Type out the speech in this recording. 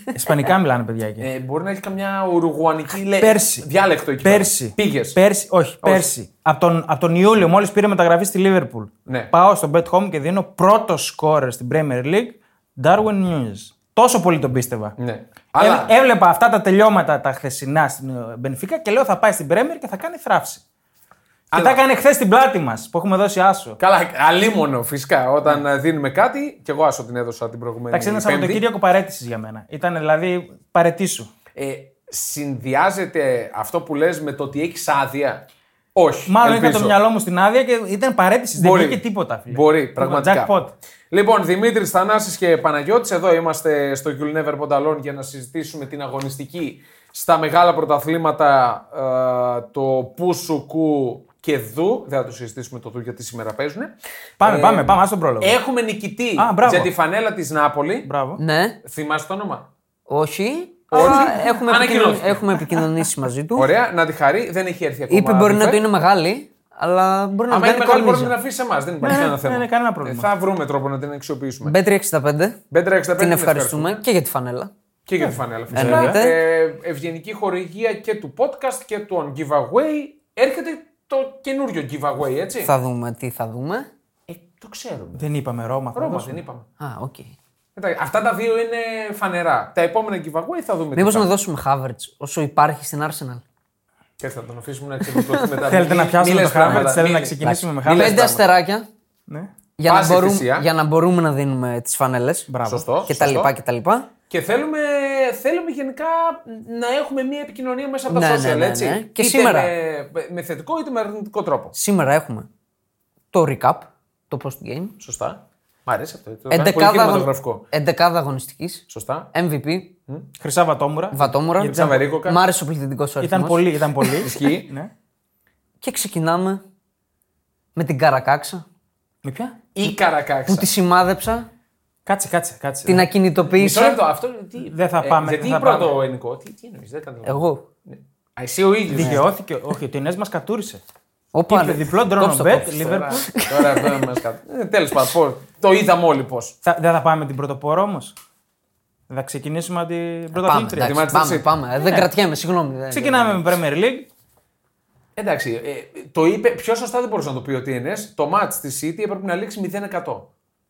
Ισπανικά μιλάνε, παιδιά εκεί. ε, μπορεί να έχει καμιά Ουρουγουανική λέ... Πέρσι. διάλεκτο εκεί. Πέρσι. Πήγε. Πέρσι, όχι, πέρσι. Από τον, από τον Ιούλιο, μόλι πήρε μεταγραφή στη Λίβερπουλ. Ναι. Πάω στο Bet Home και δίνω πρώτο σκόρερ στην Premier League, Darwin News. Τόσο πολύ τον πίστευα. Ναι. Ε, Αλλά Έβλεπα αυτά τα τελειώματα τα χθεσινά στην ε, Μπενφίκα και λέω θα πάει στην Πρέμερ και θα κάνει θράψη. Αλλά- Και τα έκανε χθε στην πλάτη μα που έχουμε δώσει άσο. Καλά, αλίμονο φυσικά. Όταν ε, δίνουμε κάτι, και εγώ άσο την έδωσα την προηγούμενη. Ναι. Εντάξει, είναι Πέμπτη. Σαββατοκύριακο παρέτηση για μένα. Ήταν δηλαδή παρετήσου. Ε, συνδυάζεται αυτό που λες με το ότι έχει άδεια. Όχι. Μάλλον ελπίζω. είχα το μυαλό μου στην άδεια και ήταν παρέτηση. Δεν Μπορεί. βγήκε τίποτα. Φίλε. Μπορεί, Τίποτα. πραγματικά. Jackpot. Λοιπόν, Δημήτρη Θανάσης και Παναγιώτης, εδώ είμαστε στο You'll Never Walk Alone για να συζητήσουμε την αγωνιστική στα μεγάλα πρωταθλήματα ε, το που σου κου και δου. Δεν θα το συζητήσουμε το δου γιατί σήμερα παίζουν. Πάμε, Ε, πάμε, πάμε, ας τον πρόλογο. Έχουμε νικητή Α, μπράβο. για τη φανέλα της Νάπολη. Μπράβο. Ναι, Θυμάσαι το όνομα. όχι. Όχι. Αλλά έχουμε, Ανακοινώθηκε. επικοινων- έχουμε επικοινωνήσει μαζί του. Ωραία, να τη χαρεί. Δεν έχει έρθει ακόμα. Είπε μπορεί να Ρίφε. του είναι μεγάλη, αλλά μπορεί να του Άμα είναι κάνει μεγάλο, μπορεί να την κορνίζα. αφήσει σε εμά. Δεν υπάρχει ναι, κανένα ναι, θέμα. ναι, κανένα πρόβλημα. Ε, Θα βρούμε τρόπο να την αξιοποιήσουμε. Μπέτρι 65. Μπέντρα 65. Την ευχαριστούμε και για τη φανέλα. Και Ναι. για τη φανέλα. φυσικά. εννοείται. Ε, ευγενική χορηγία και του podcast και του on giveaway. Έρχεται το καινούριο giveaway, έτσι. Θα δούμε τι θα δούμε. Ε, το ξέρουμε. Δεν είπαμε Ρώμα. θα Ρώμα, δώσουμε. δεν είπαμε. Α, οκ. Εντάξει, Αυτά τα δύο είναι φανερά. Τα επόμενα giveaway θα δούμε. τι Μήπω θα- να δώσουμε Χάβερτ όσο υπάρχει στην Arsenal. Και θα τον αφήσουμε να ξεκινήσει μετά. Θέλετε να Μη- πιάσουμε μη το λες πράγματα, Χάβερτ, θέλετε μη- να ξεκινήσουμε με μη λες Πέντε πράγματα. αστεράκια Ναι. για να, Πάση μπορούμε, θυσία. για να μπορούμε να δίνουμε τι φανέλε. Μπράβο. Σωστό. Και τα σωστό. λοιπά και τα λοιπά. Και θέλουμε, θέλουμε γενικά να έχουμε μια επικοινωνία μέσα από τα Ναι, social, ναι, ναι, έτσι. ναι. Και είτε σήμερα. Με, με θετικό είτε με αρνητικό τρόπο. Σήμερα έχουμε το recap, το post game. Σωστά. Μ' αρέσει αυτό. Το κάνει πολύ κινηματογραφικό. Εντεκάδα, εντεκάδα αγωνιστική. Σωστά. MVP, Χρυσά βατόμουρα. Βατόμουρα. Για Τζαβερίκοκα. Μ' άρεσε ο πληθυντικό αριθμό. Ήταν πολύ, ήταν πολύ. Ισχύει. ναι. Και ξεκινάμε με την Καρακάξα Με ποια? Ή που καρακάξα. τη σημάδεψα, Κάτσε, κάτσε, κάτσε. την Μισό ακινητοποίησα. λεπτό, αυτό. Τι... Ε, Δεν θα πάμε, γιατί δεν θα πρώτο ελληνικό, τι, τι εννοεί, δεν καταλαβαίνω. Εγώ. Α, εσύ ο ίδιο. Δικαιώθηκε. Όχι, ο Ινέ μα κατούρισε. Ο Είπε διπλό drone on bet, Liverpool. Τώρα δεν μα κάτι. Τέλο πάντων, πώς- το είδαμε όλοι πώ. Θα- Δεν θα πάμε την πρωτοπόρο όμω. Θα ξεκινήσουμε από Ε, την Πάμε, πρωταθλήτρια. εντάξει, Τη Manchester πάμε, City. πάμε. Ε, Δεν κρατιέμαι, συγγνώμη. δεν- Ξεκινάμε με Premier League. Εντάξει, ε, το είπε πιο σωστά δεν μπορούσε να το πει ο TNS. Το match τη City έπρεπε να λήξει 0%.